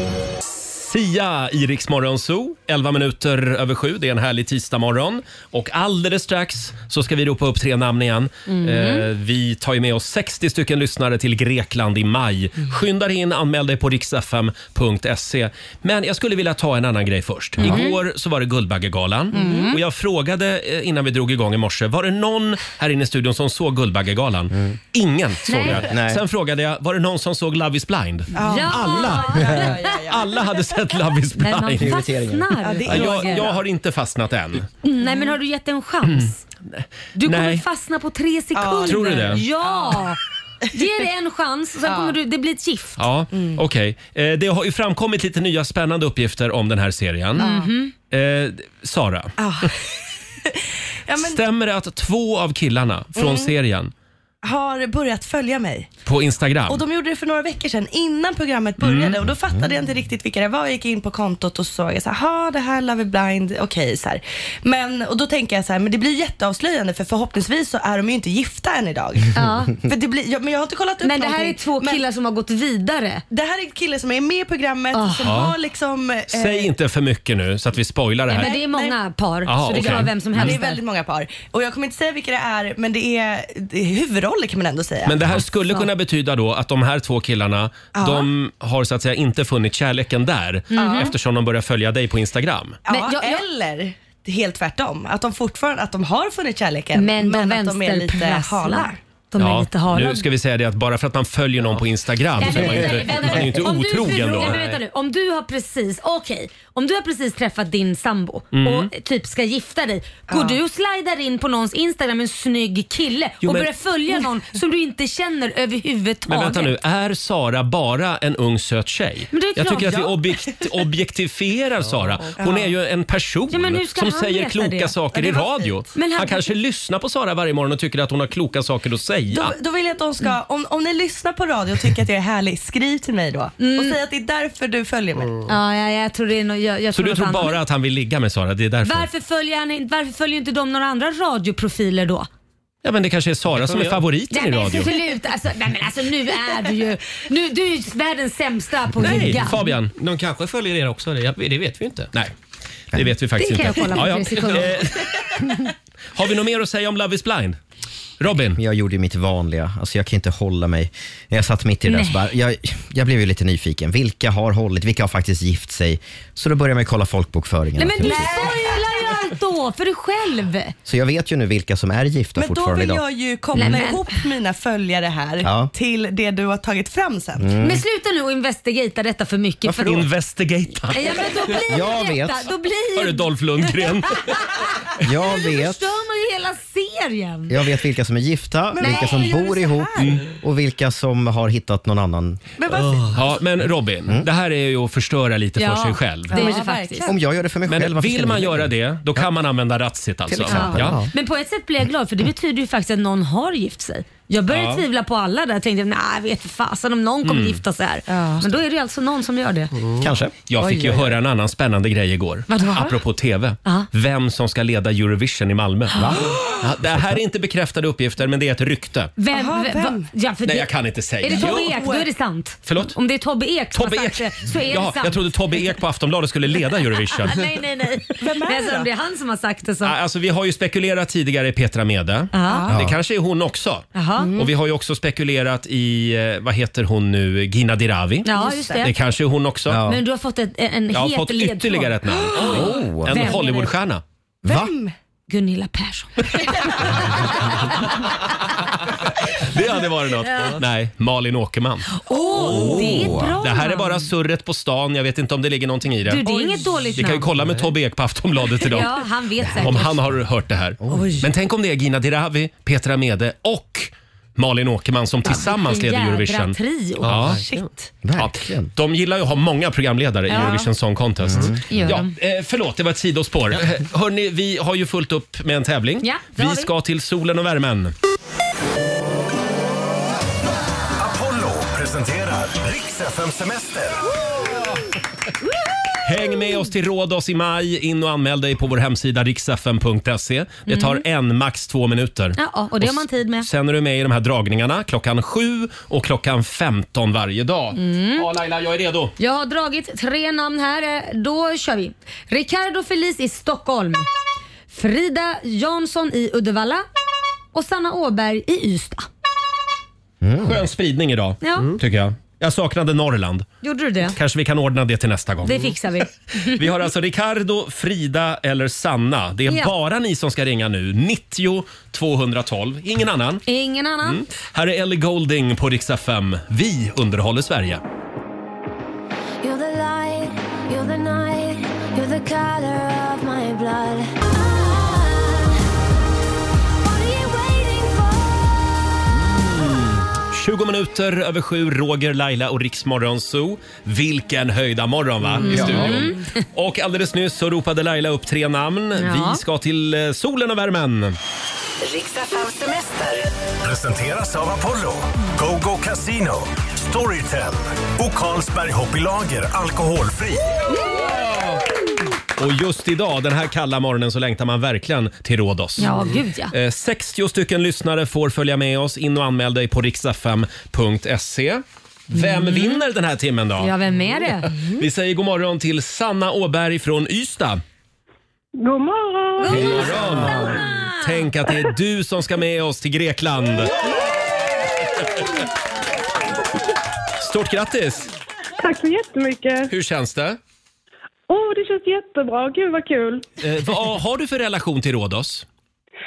Sia i Rix Morgon Zoo, 11 minuter över sju. Det är en härlig tisdagmorgon. Och alldeles strax så ska vi ropa upp tre namn igen. Eh, vi tar ju med oss 60 stycken lyssnare till Grekland i maj. Skynda dig in, anmäl dig på riksfm.se. Men jag skulle vilja ta en annan grej först. Igår så var det Guldbaggegalan och jag frågade eh, innan vi drog igång i morse, var det någon här inne i studion som såg Guldbaggegalan? Ingen såg Nej. det. Nej. Sen frågade jag, var det någon som såg Love is blind? Ja. Alla. Alla hade sett Love is Men man blind. Prioriteringen. fastnar. Ja, det är- Jag, jag har inte fastnat än. Mm. Nej men har du gett en chans? Du kommer Mm. Nej. fastna på tre sekunder. Tror du det? Ja! Ge det en chans, sen kommer du, det blir ett gift. Ja, Mm. okej. Eh, Det har ju framkommit lite nya spännande uppgifter om den här serien. Mm-hmm. Eh, Sara, Ah. Ja, men stämmer det att två av killarna från Mm. serien har börjat följa mig. på Instagram... Och De gjorde det för några veckor sedan innan programmet började Mm. och då fattade jag inte riktigt vilka det var. Jag gick in på kontot och såg jag så här, "Ha, det här är Love is blind, okej. så här. Men och då tänker jag så här, men det blir jätteavslöjande för förhoppningsvis så är de ju inte gifta än idag. Ja. För det blir, ja, men jag har inte kollat upp Men det här är någonting. två Men- killar som har gått vidare. Ah. Det här är en kille som är med i programmet som Ja. har liksom... eh, Säg inte för mycket nu så att vi spoilar det Men här. det är många par, Aha, så det kan okej. vara vem som helst Det är väldigt många par. Och jag kommer inte säga vilka det är, men det är, det är huvudroller kan man ändå säga. Men det här skulle kunna betyda då att de här två killarna, de har så att säga inte funnit kärleken där Mm-hmm. eftersom de börjar följa dig på Instagram. ja, Men jag- jag- Eller helt tvärtom, att de fortfarande att de har funnit kärleken, Men de att de är lite hala. vänsterprasslar. De är lite hala. Nu ska vi säga det att bara för att man följer någon på Instagram så är man ju inte, man är ju inte Om du otrogen förlo- då. Nej, men vänta nu. Om du har precis, okej, om du har precis träffat din sambo Mm. och typ ska gifta dig. Går du och slidar in på någons Instagram med en snygg kille Jo, och men- börjar följa någon som du inte känner överhuvudtaget? Men vänta nu, är Sara bara en ung söt tjej? Men det är Jag klart, tycker att vi ja. objekt, objektifierar Sara. Hon är ju en person Ja, men hur ska som han säger veta kloka det? saker Ja, i det var radio. fint. Men han han- kanske lyssnar på Sara varje morgon och tycker att hon har kloka saker att säga. Då, då vill jag att de Mm. ska, om, om ni lyssnar på radio och tycker att jag är härlig, skriv till mig då Mm. och säg att det är därför du följer mig. Mm. Ja, ja, jag tror det är något, jag, jag Så du något tror annat. bara att han vill ligga med Sara? Det är därför? Varför följer, han, in- varför följer inte de några andra radioprofiler då? Ja, men det kanske är Sara som är favoriten i Nej men radio. sluta, alltså, nej, men alltså nu är du ju, nu, du är ju världens sämsta på att Nej, ligga. Fabian. De kanske följer er också, det, det vet vi ju inte. Nej, det vet vi faktiskt Det kan inte. jag kolla på tre sekunder. Eh, Har vi något mer att säga om Love is blind? Robin? Men jag gjorde ju mitt vanliga. Alltså jag kan inte hålla mig. När jag satt mitt i det där så bara, jag, jag blev ju lite nyfiken. Vilka har hållit? Vilka har faktiskt gift sig? Så då började man ju kolla folkbokföringen. Nej men du naturligtvis. spoilar ju allt då för dig själv. Så jag vet ju nu vilka som är gifta Men då fortfarande vill idag. jag ju koppla Nej, men- ihop mina följare här Ja. till det du har tagit fram sen. Men sluta nu och investigata detta för mycket. Varför för då, investigata? ja, men då blir Jag ju vet. detta, då blir Hörru ju, Dolph Lundgren. Jag då vet. förstör man ju hela serien. Jag vet vilka som är gifta, vilka varför som gör du bor så ihop här? Mm. och vilka som har hittat någon annan. Men varför, Ja, men Robin, det här är ju att förstöra lite Ja, för sig själv. Det är det Ja, faktiskt. verkligen. Mm. Om jag gör det för mig själv, Men varför ska vill jag man göra göra det, då kan man använda Ratsit alltså. exempel, Ja. ja. Men på ett sätt blir jag glad för det betyder ju faktiskt att någon har gift sig. Jag började Ja. Mm. tvivla på alla där tänkte nej jag vet för fasen om någon kommer gifta sig här. Men då är det ju alltså någon som gör det. Kanske. Jag fick ju höra en annan spännande grej igår. Vadå? Apropå TV. Ja. Vem som ska leda Eurovision i Malmö. Ja, Det här är inte bekräftade uppgifter, men det är ett rykte. Vem? Aha, ve- vem? va- Ja, för Nej, det- jag kan inte säga. Är det Tobbe Jo. Ek, då är det sant. Förlåt? Om det är Tobbe Ek som Tobbe har sagt Ek. det så är Ja, det sant. jag trodde Tobbe Ek på Aftonbladet skulle leda Eurovision. Nej, nej, nej. Vem är Men alltså, det då? om det är han som har sagt det så. Ja, Alltså, vi har ju spekulerat tidigare i Petra Mede. Ja. Det kanske är hon också. Jaha. Och vi har ju också spekulerat i, eh, vad heter hon nu, Gina Dirawi. Ja, just Det det. kanske är hon också. Ja. Men du har fått ett, en Jag har het fått ledtråd. ytterligare ett namn. Oh. En Vem? Hollywoodstjärna. Va? Gunilla Persson. Det hade varit något. Nej, Malin Åkerman. Oh. Åh, det är ett bra Det här är namn. bara surret på stan. Jag vet inte om det ligger någonting i det. Du, det är inget dåligt Vi kan ju namn. kolla med Tobbe Ek på Aftonbladet idag. Ja, han vet säkert. Om han har hört det här. Men tänk om det är Gina Dirawi, Petra Mede och Malin Åkerman som tillsammans vilken leder jädra Eurovision. trio. Ja. Shit. Ja, Verkligen. de gillar ju att ha många programledare i Ja. Eurovision Song Contest. Gör Ja, de. eh, förlåt, det var ett sidospår. Eh, Hörni, vi har ju fullt upp med en tävling. Ja, det vi har vi. ska till solen och värmen. Apollo presenterar riks FM semester Häng med oss till Rhodos i maj. In och anmäl dig på vår hemsida riksfn.se. Det tar en, max två minuter. Mm. Ja, och det har man tid med. Sen är du med i de här dragningarna klockan 7 och klockan 15 varje dag. Mm. Ja, Laila, jag är redo. Jag har dragit tre namn här. Eh, Då kör vi. Ricardo Feliz i Stockholm. Frida Jansson i Uddevalla. Och Sanna Åberg i Ystad. Skön spridning idag, Ja. tycker jag. Jag saknade Norrland. Gjorde du det? Kanske vi kan ordna det till nästa gång. Det fixar vi. Vi har alltså Ricardo, Frida eller Sanna. Det är Ja. bara ni som ska ringa nu. 90 212. Ingen annan. Mm. Ingen annan. Här är Ellie Golding på Rix FM. Vi underhåller Sverige. You're the light, you're the night, you're the color of my blood. What are you waiting for? 20 minuter över sju, Roger, Laila och Riksmorgon Zoo. Vilken höjda morgon va? Mm. I studion. Och alldeles nyss så ropade Laila upp tre namn. Ja. Vi ska till eh, solen och värmen. Riks-FM semester. presenteras av Apollo, GoGo Casino, Storytel och Carlsberg Hoppylager alkoholfri. Och just idag, den här kalla morgonen, så längtar man verkligen till Rhodos. Ja, gud ja. Eh, 60 stycken lyssnare får följa med oss. In och anmäl dig på riksfm.se. Vem vinner den här timmen då? Mm. Ja, Mm. vem är det? Vi säger god morgon till Sanna Åberg från Ystad. God morgon! God morgon! Tänk att det är du som ska med oss till Grekland. Stort grattis! Tack så jättemycket. Hur känns det? Åh, det känns jättebra. Gud vad kul. Eh, vad har du för relation till Rhodos?